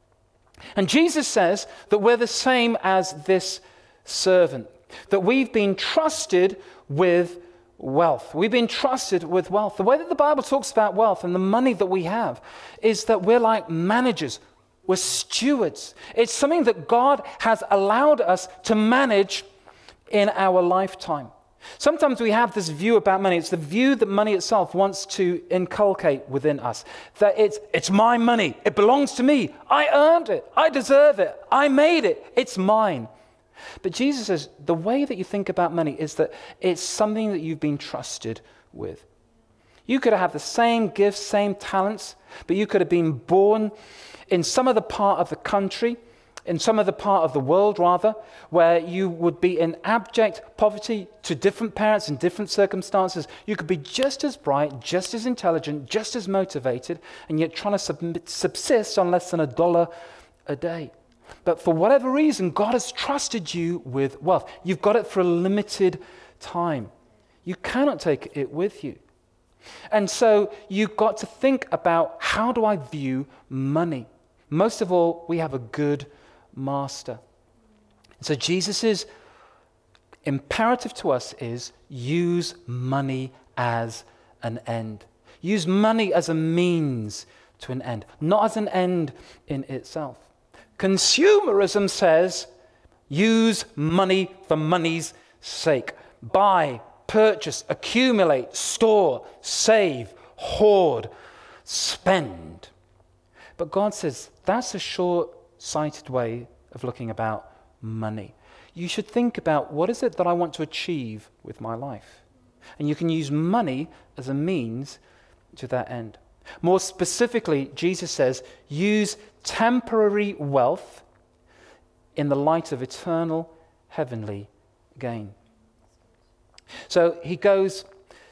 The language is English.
And Jesus says that we're the same as this servant, that we've been trusted with wealth. We've been trusted with wealth. The way that the Bible talks about wealth and the money that we have is that we're like managers, we're stewards. It's something that God has allowed us to manage in our lifetime. Sometimes we have this view about money. It's the view that money itself wants to inculcate within us that it's, it's my money. It belongs to me. I earned it. I deserve it. I made it. It's mine. But Jesus says the way that you think about money is that it's something that you've been trusted with. You could have the same gifts, same talents, but you could have been born in some other part of the country in some other part of the world, rather, where you would be in abject poverty to different parents in different circumstances. You could be just as bright, just as intelligent, just as motivated, and yet trying to sub- subsist on less than a dollar a day. But for whatever reason, God has trusted you with wealth. You've got it for a limited time. You cannot take it with you. And so you've got to think about how do I view money? Most of all, we have a good master. So Jesus' imperative to us is use money as an end. Use money as a means to an end, not as an end in itself. Consumerism says use money for money's sake. Buy, purchase, accumulate, store, save, hoard, spend. But God says that's a short sighted way of looking about money. You should think about what is it that I want to achieve with my life? And you can use money as a means to that end. More specifically, Jesus says, use temporary wealth in the light of eternal heavenly gain. So he goes